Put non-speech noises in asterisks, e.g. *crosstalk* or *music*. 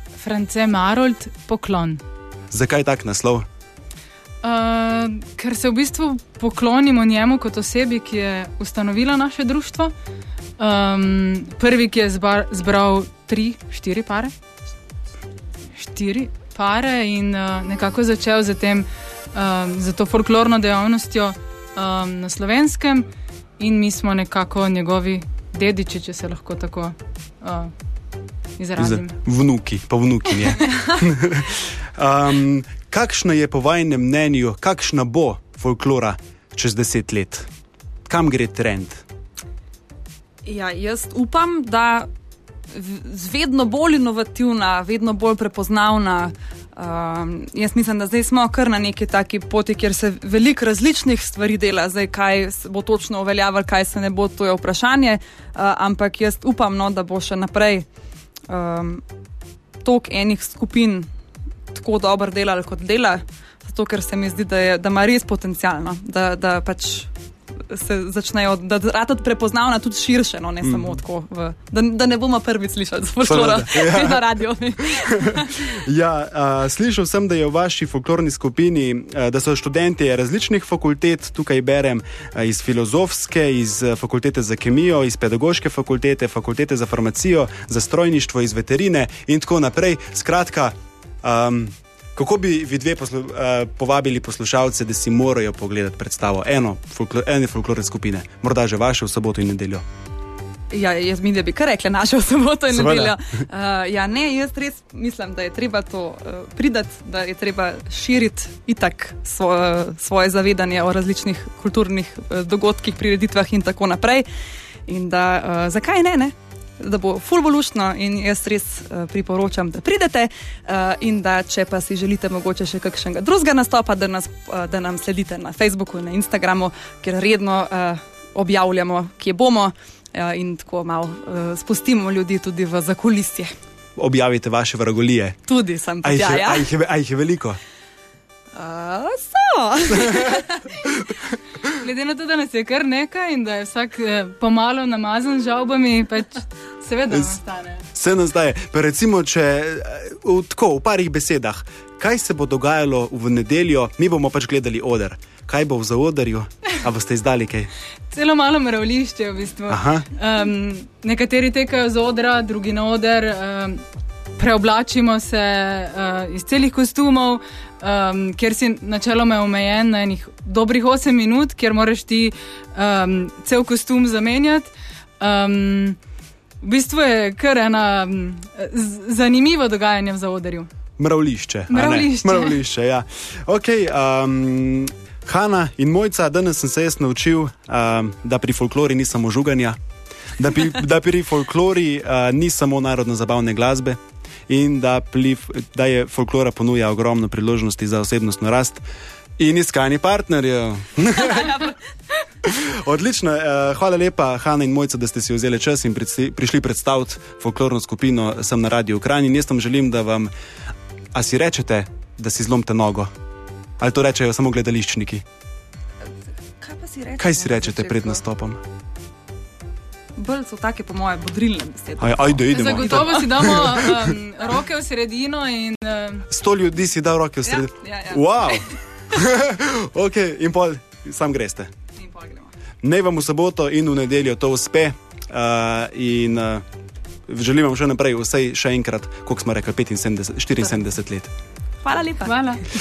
France Marold, poklon. Zakaj tak naslov? Uh, ker se v bistvu poklonimo njemu kot osebi, ki je ustanovila naše društvo. Um, prvi, ki je zbar, zbral tri, štiri pare. Štiri pare in uh, nekako začel z tem um, za to folklorno dejavnostjo um, na slovenskem, in mi smo nekako njegovi dediči, če se lahko tako uh, izrazim. Vnuki, pa vnukinje. *laughs* um, kakšna je po vašem mnenju, kakšna bo folklora čez deset let? Kam gre trend? Ja, jaz upam, da je vedno bolj inovativna, vedno bolj prepoznavna. Um, jaz mislim, da zdaj smo kar na neki taki poti, kjer se veliko različnih stvari dela, zdaj kaj bo točno uveljavljalo, kaj se ne bo, to je vprašanje. Uh, ampak jaz upam, no, da bo še naprej um, tok enih skupin tako dobro delal, kot dela, zato ker se mi zdi, da, je, da ima res potencialno, da, da pač se začnejo, da je rado prepoznavna tudi širše, no, ne mm. samo tako, v, da, da ne bomo prvi slišali, spoštovano, ja. na radio. *laughs* ja, uh, slišal sem, da je v vaši folklorni skupini, uh, da so študenti različnih fakultet, tukaj berem uh, iz filozofske, iz fakultete za kemijo, iz pedagoške fakultete, fakultete za farmacijo, za strojništvo, iz veterine in tako naprej. Skratka, um, Kako bi vi dve poslu, uh, povabili poslušalce, da si morajo pogledati predstavo eno, folklor, ene folklorne skupine, morda že vaše v soboto in nedeljo? Ja, jaz mislim, da bi kar rekli naše v soboto in Seveda. nedeljo. Uh, ja, ne, jaz res mislim, da je treba to uh, pridati, da je treba širiti itak svoje, svoje zavedanje o različnih kulturnih uh, dogodkih, prireditvah in tako naprej. In da, uh, zakaj ne? ne? Da bo fulvolušno in jaz res uh, priporočam, da pridete. Uh, in da če pa si želite mogoče še kakšnega drugega nastopa, da, nas, uh, da nam sledite na Facebooku in na Instagramu, kjer redno uh, objavljamo, kje bomo uh, in tako malo uh, spustimo ljudi tudi v zakulisje. Objavite vaše vragolije. Tudi sem pa videl. Ja, aj jih je veliko. Uh, so. *laughs* Glede na to, da nas je kar nekaj in da je vsak eh, pomalo namazan z žalbami, pač seveda nastane. Se nastaje. Pa recimo, če eh, v, tako, v parih besedah, kaj se bo dogajalo v nedeljo, mi bomo pač gledali oder. Kaj bo v zaodarju, a boste izdali kaj? Celo malo mravlišče v bistvu. Um, nekateri tekajo z odra, drugi na oder. Um, preoblačimo se uh, iz celih kostumov, um, ker si načeloma omejen na enih dobrih 8 minut, ker moraš ti um, cel kostum zamenjati. Um, v bistvu je kar ena um, zanimivo dogajanje v zaodrju. Mravlišče. Mravlišče. Mravlišče ja. okay, um, Hanna in mojca, danes sem se jaz naučil, um, da pri folklori ni samo žuganja. Da pri, da pri folklori uh, ni samo narodno-zabavne glasbe, in da, plif, da je folklora ponuja ogromno priložnosti za osebnostno rast in iskanje partnerjev. *laughs* Odlično, eh, hvala lepa, Hanna in Mojca, da ste si vzeli čas in prišli predstaviti folklorno skupino sem na radiju Ukrajini. Jaz vam želim, da vam, a si rečete, da si zlomite nogo. Ali to rečejo samo gledališčniki? Kaj, si rečete, Kaj si rečete pred nastopom? Bolj so take, po moje, bodrilne besede. Aj, ajde, idemo. Zagotovo si damo *laughs* um, roke v sredino. In, um... Sto ljudi si da roke v sredino. Ja, ja, ja. Wow! *laughs* ok, in pol, sam greste. Naj vam v soboto in v nedeljo to uspe. Uh, in uh, želim vam še naprej, vsej še enkrat, koliko smo rekli, 75, 74 let. Hvala lepa. Hvala.